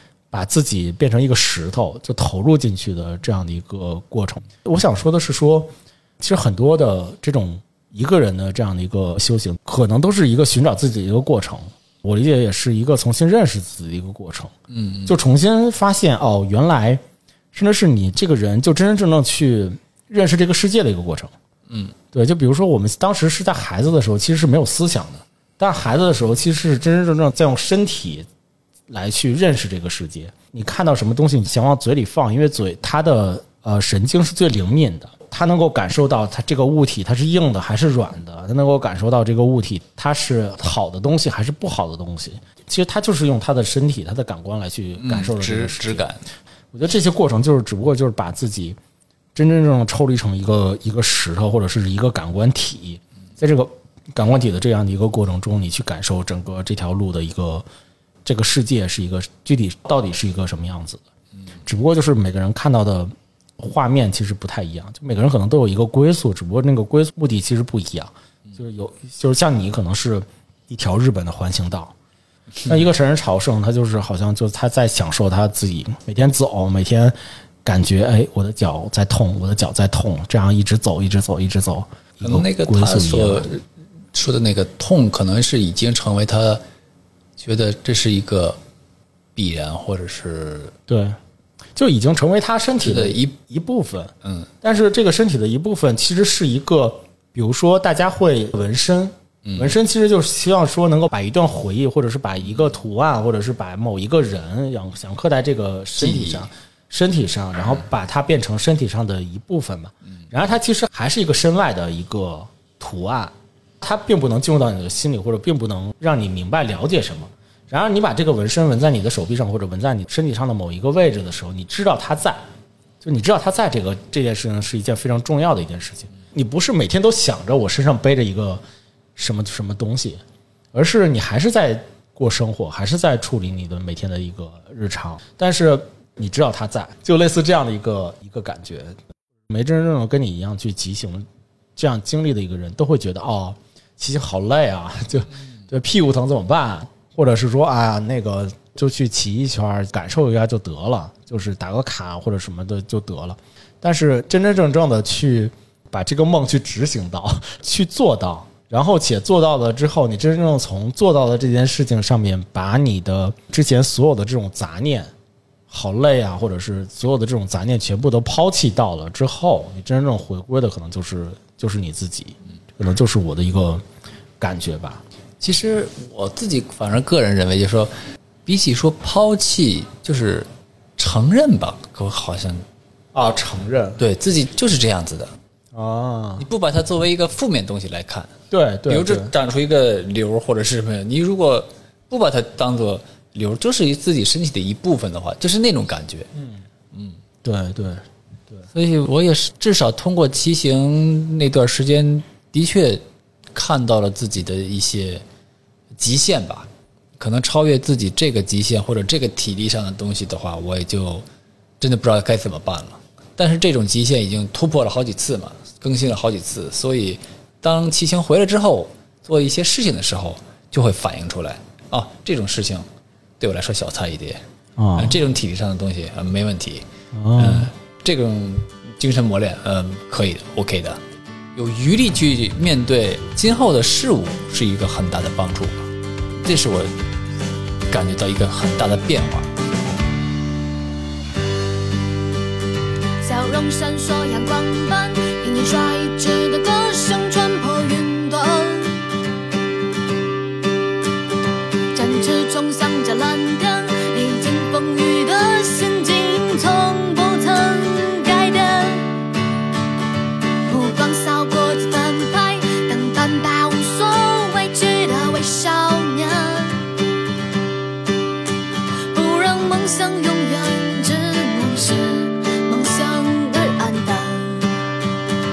把自己变成一个石头，就投入进去的这样的一个过程。我想说的是说，其实很多的这种一个人的这样的一个修行，可能都是一个寻找自己的一个过程。我理解也是一个重新认识自己的一个过程，嗯，就重新发现哦，原来甚至是你这个人就真真正正去认识这个世界的一个过程。对，就比如说我们当时是在孩子的时候，其实是没有思想的，但孩子的时候，其实是真真正正在用身体来去认识这个世界。你看到什么东西，你想往嘴里放，因为嘴它的呃神经是最灵敏的，它能够感受到它这个物体它是硬的还是软的，它能够感受到这个物体它是好的东西还是不好的东西。其实它就是用它的身体、它的感官来去感受着嗯这质个世界质感，我觉得这些过程就是，只不过就是把自己真真正正抽离成一个一个石头或者是一个感官体，在这个感官体的这样的一个过程中，你去感受整个这条路的一个这个世界是一个具体到底是一个什么样子的。只不过就是每个人看到的画面其实不太一样，就每个人可能都有一个归宿，只不过那个归宿目的其实不一样。嗯就是有，就是像你可能是一条日本的环形道，那一个神人朝圣，他就是好像就他在享受他自己每天走，每天感觉哎，我的脚在痛，我的脚在痛，这样一直走，一直走，一直走。可能那个归他宿一样所说的那个痛，可能是已经成为他觉得这是一个必然，或者是对，就已经成为他身体的是的一一一部分。嗯，但是这个身体的一部分其实是一个，比如说大家会纹身，纹身其实就是希望说能够把一段回忆，或者是把一个图案，或者是把某一个人想想刻在这个身体上记。身体上，然后把它变成身体上的一部分嘛。然后它其实还是一个身外的一个图案，它并不能进入到你的心里，或者并不能让你明白了解什么。然而，你把这个纹身纹在你的手臂上，或者纹在你身体上的某一个位置的时候，你知道它在，就你知道它在这个这件事情是一件非常重要的一件事情。你不是每天都想着我身上背着一个什么什么东西，而是你还是在过生活，还是在处理你的每天的一个日常，但是你知道它在，就类似这样的一个一个感觉。没真正的跟你一样去骑行，这样经历的一个人都会觉得哦，骑行好累啊，就就屁股疼怎么办？或者是说啊，那个就去骑一圈儿，感受一下就得了，就是打个卡或者什么的就得了。但是真真正正的去把这个梦去执行到， 去做到，然后且做到了之后，你真真正正从做到的这件事情上面，把你的之前所有的这种杂念，好累啊，或者是所有的这种杂念全部都抛弃到了之后，你真正回归的可能就是就是你自己，可能就是我的一个感觉吧。其实我自己反正个人认为，就是说，比起说抛弃，就是承认吧，我好像啊，承认对自己就是这样子的。啊，你不把它作为一个负面东西来看，对比对，如这对长出一个瘤或者是什么，你如果不把它当做瘤，就是自己身体的一部分的话，就是那种感觉。对对，所以我也是至少通过骑行那段时间，的确看到了自己的一些极限吧。可能超越自己这个极限或者这个体力上的东西的话，我也就真的不知道该怎么办了。但是这种极限已经突破了好几次嘛，更新了好几次，所以当骑行回来之后，做一些事情的时候，就会反映出来啊，这种事情对我来说小菜一碟哦呃这种体力上的东西啊、呃没问题，嗯、这种精神磨练，嗯、可以的，OK 的，有余力去面对今后的事物是一个很大的帮助，这是我感觉到一个很大的变化。笑容闪烁，阳光般，凭你率直的歌声穿破云朵。展翅冲向着蓝天，历经风雨的心境从不曾改变。目光扫过几分拍，当看到无所畏惧的伪少年，不让梦想永远只能是梦想而黯